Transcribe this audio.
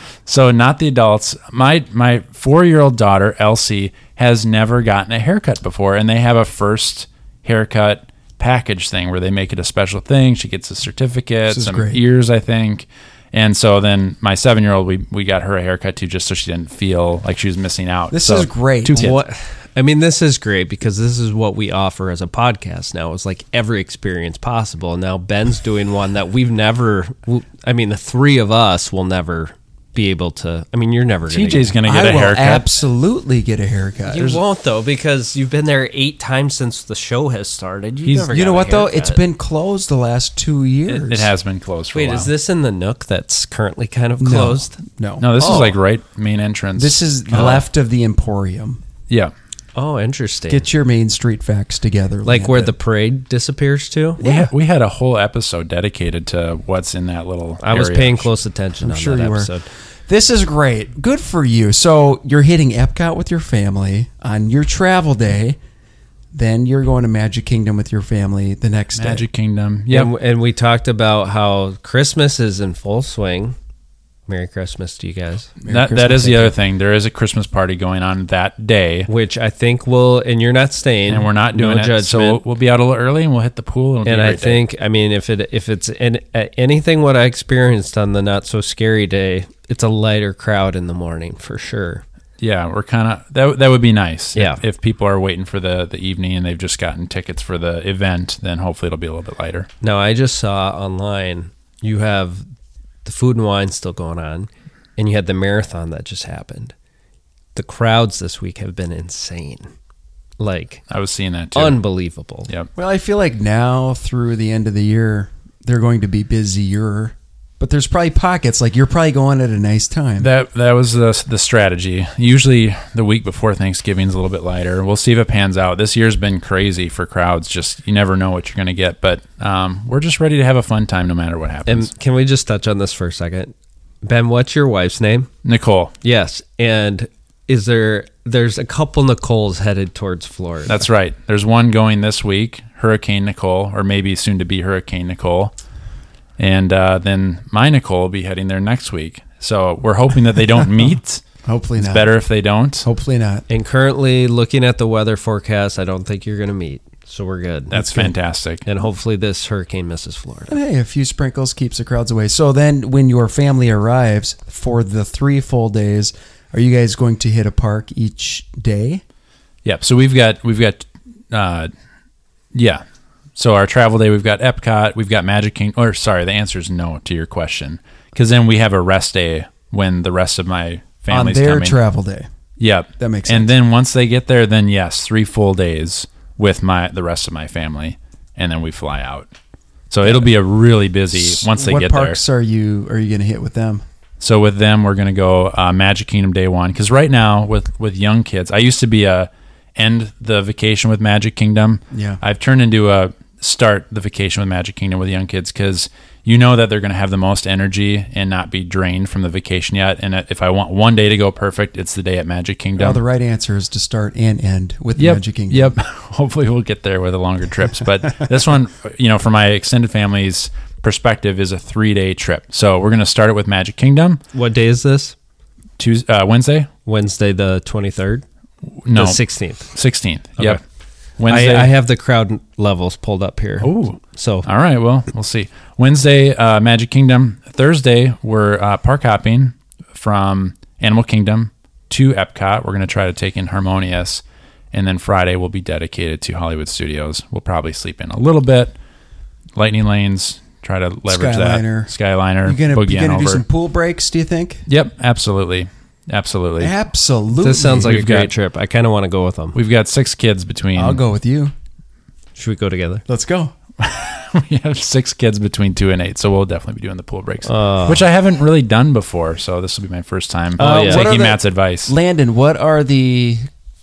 So not the adults. My my four year old daughter Elsie has never gotten a haircut before, and they have a first haircut package thing where they make it a special thing. She gets a certificate, This is some great. ears, I think. And so then my seven year old, we, we got her a haircut too, just so she didn't feel like she was missing out. This So, is great. Two kids. What? I mean, this is great because this is what we offer as a podcast now. It's like every experience possible. Now Ben's doing one that we've never. I mean, the three of us will never be able to. I mean, you're never. gonna TJ's going to get I a will haircut. absolutely get Uh, a haircut. You won't though because you've been there eight times since the show has started. You've He's- never you got know a what though? It's haircut. been closed the last two years. it, it has been closed for a Wait, while. is this in the Nook that's currently kind of No. closed? No, no, this Oh. is like right main entrance. This is Uh-huh. left of the Emporium. yeah. Oh, interesting. Get your Main Street facts together. like where the Landon. parade disappears to. We, ha- we had a whole episode dedicated to what's in that little. I was area. paying close attention I'm on sure that you were. episode. This is great. Good for you. So you're hitting Epcot with your family on your travel day. Then you're going to Magic Kingdom with your family the next day. Magic Kingdom. Yeah, Yeah, and, and we talked about how Christmas is in full swing. Merry Christmas to you guys. Merry that that Christmas, is the thank other thing. There is a Christmas party going on that day, Which I think will, and you're not staying, and we're not doing Mm-hmm. no it. Judgment. So we'll, we'll be out a little early, and we'll hit the pool. And, it'll be and a I great day. think, I mean, if it if it's an, uh, anything what I experienced on the not so scary day, it's a lighter crowd in the morning for sure. yeah, we're kind of that. That would be nice. Yeah. If, if people are waiting for the the evening and they've just gotten tickets for the event, then hopefully it'll be a little bit lighter. Now I just saw online you have the food and wine still going on, and you had the marathon that just happened. The crowds this week have been insane, like I was seeing that too. unbelievable. yep. Well, I feel like now through the end of the year, they're going to be busier, but there's probably pockets. Like you're probably going at a nice time. That that was the the strategy. Usually the week before Thanksgiving's a little bit lighter. We'll see if it pans out. This year's been crazy for crowds. Just you never know what you're going to get, but um, we're just ready to have a fun time no matter what happens. And can we just touch on this for a second, Ben? What's your wife's name? Nicole, Yes, and is there? There's a couple Nicole's headed towards Florida. that's right. There's one going this week, Hurricane Nicole, or maybe soon to be Hurricane Nicole, and uh, then my Nicole will be heading there next week. So we're hoping that they don't meet. Hopefully It's not. better if they don't. Hopefully not. and currently, looking at the weather forecast, I don't think you're going to meet. So we're good. That's fantastic. And hopefully, this hurricane misses Florida. And hey, a few sprinkles keeps the crowds away. So then, when your family arrives for the three full days, are you guys going to hit a park each day? Yep. So we've got we've got uh yeah. So our travel day we've got Epcot, we've got Magic Kingdom or sorry, the answer is no to your question cuz then we have a rest day when the rest of my family's on their coming. travel day. yep. That makes And then once they get there then yes, 3 full days with my the rest of my family and then we fly out. So it'll be a really busy once they what get there. parks are you are you going to hit with them? So with them, we're gonna go uh, Magic Kingdom day one because right now with with young kids, I used to be a end the vacation with Magic Kingdom. Yeah. I've turned into a start the vacation with Magic Kingdom with young kids because you know that they're gonna have the most energy and not be drained from the vacation yet. And if I want one day to go perfect, it's the day at Magic Kingdom. Well, the right answer is to start and end with the Yep. Magic Kingdom. Yep. Hopefully we'll get there with the longer trips. But this one, you know, from my extended family's perspective, is a three day trip. So we're gonna start it with Magic Kingdom What day is this? Tuesday, uh, Wednesday. Wednesday, the 23rd? No, The 16th. Sixteenth. Okay. Yep. Wednesday. I, I have the crowd levels pulled up here. Ooh. Uh, So All right. Well, we'll see. Wednesday, uh, Magic Kingdom. Thursday, we're uh, park hopping from Animal Kingdom to Epcot. We're going to try to take in Harmonious, and then Friday will be dedicated to Hollywood Studios. We'll probably sleep in a little bit. Lightning lanes. Try to leverage Skyliner. that. Skyliner. You're going to boogie you're on going to do over. some pool breaks. Do you think? yep. Absolutely. Absolutely. Absolutely. this sounds like a We've great got- trip. I kind of want to go with them. We've got six kids between. I'll go with you. Should we go together? Let's go. we have six kids between two and eight, so we'll definitely be doing the pool breaks, Ah. which I haven't really done before. So this will be my first time Oh, yeah. What are taking the- Matt's advice. Landon, what are the?